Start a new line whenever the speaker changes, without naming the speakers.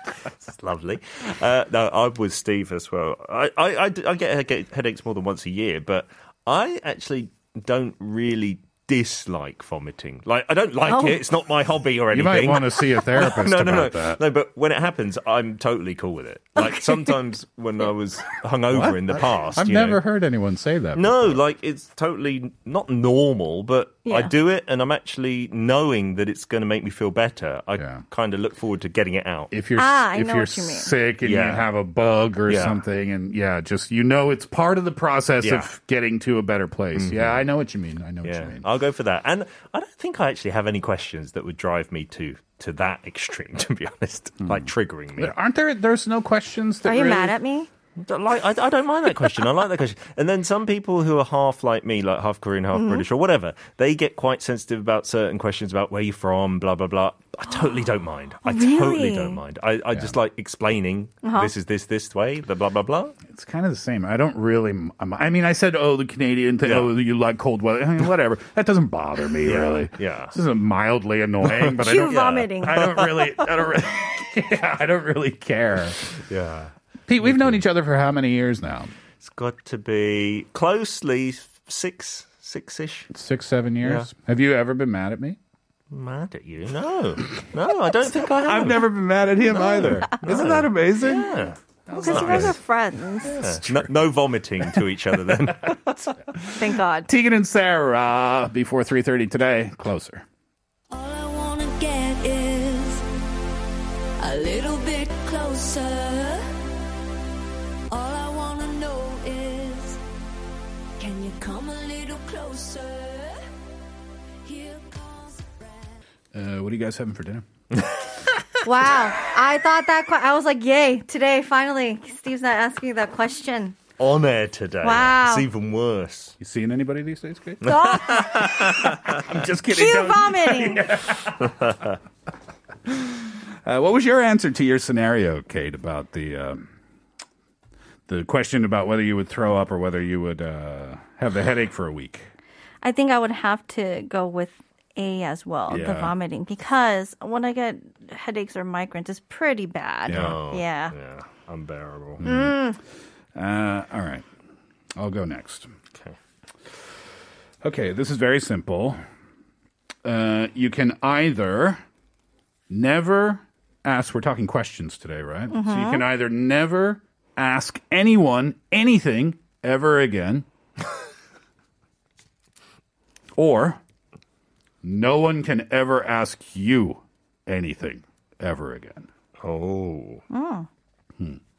That's lovely. Uh, no, I'm with Steve as well. I, I, I d- I get, head- headaches more than once a year, but I actually don't really dislike vomiting. Like, I don't like
Oh.
it. It's not my hobby or
You
anything.
might want to see a therapist
no, no,
about
no,
that.
no. But when it happens, I'm totally cool with it. Like sometimes when I was
What?
hungover in the past,
I've
you
never
know,
heard anyone say that.
No, like it's totally not normal, but I
Yeah.
do it and I'm actually knowing that it's going to make me feel better. I
Yeah.
kind of look forward to getting it out.
If you're
Ah, I
if
know
you're
what you mean.
sick and you
Yeah.
have a bug or
Yeah.
something, and yeah, just you know it's part of the process
Yeah. Mm-hmm.
of getting to a better place. Yeah, I know what you mean. I know what
yeah,
you mean.
I'll go for that. And I don't think I actually have any questions that would drive me to to that extreme, to be honest, like triggering me.
But aren't there? There's no questions. That
Are you
really-
mad at me?
Like, I, I don't mind that question. I like that question. And then some people who are half like me, like half Korean, half
Mm-hmm.
British, or whatever, they get quite sensitive about certain questions about where you're from, blah blah blah. I totally don't mind. I totally
Really? Uh-huh.
don't mind. I, I just like explaining this is this this way, the blah blah blah.
It's kind of the same. I don't really. m- I'm- I mean, I said, oh, the Canadian thing.
Yeah.
Oh, you like cold weather. I mean, whatever. That doesn't bother me really.
yeah.
this is mildly annoying, but I
Cue
don't.
vomiting.
I don't really. I don't. Really, yeah, I don't really care.
Yeah,
Pete, we've known each other for how many years now?
it's got to be closely six six ish.
Six, seven years. Have you ever been mad at me?
Mad at you? No, no, I don't think I have.
I've never been mad at him either. Isn't that amazing?
Yeah.
Because you guys are friends.
No, no vomiting to each other then.
Thank God.
Tegan and Sarah before 3:30 today. Closer.
All I wanna get is a little bit closer. All I wanna know is can you come a little closer? Here comes a friend.
Uh, what are you guys having for dinner?
Wow. I thought that, que- I was like, yay, today, finally, Steve's not asking that question.
on air today.
Wow.
It's even worse.
You seeing anybody these days, Kate?
Oh,
I'm just kidding.
cue
don't-
vomiting.
Uh, what was your answer to your scenario, Kate, about the um, the question about whether you would throw up or whether you would uh, have the headache for a week?
I think I would have to go with A as well, the
Yeah.
vomiting, because when I get headaches or migraines, it's pretty bad.
Yeah.
Yeah.
Oh,
Mm.
Yeah, unbearable. Mm.
Uh, all right, I'll go next.
Okay.
Okay, this is very simple. Uh, you can either never ask, we're talking questions today, right? So you can either never ask anyone anything ever again, or no one can ever ask you anything ever again.
Oh.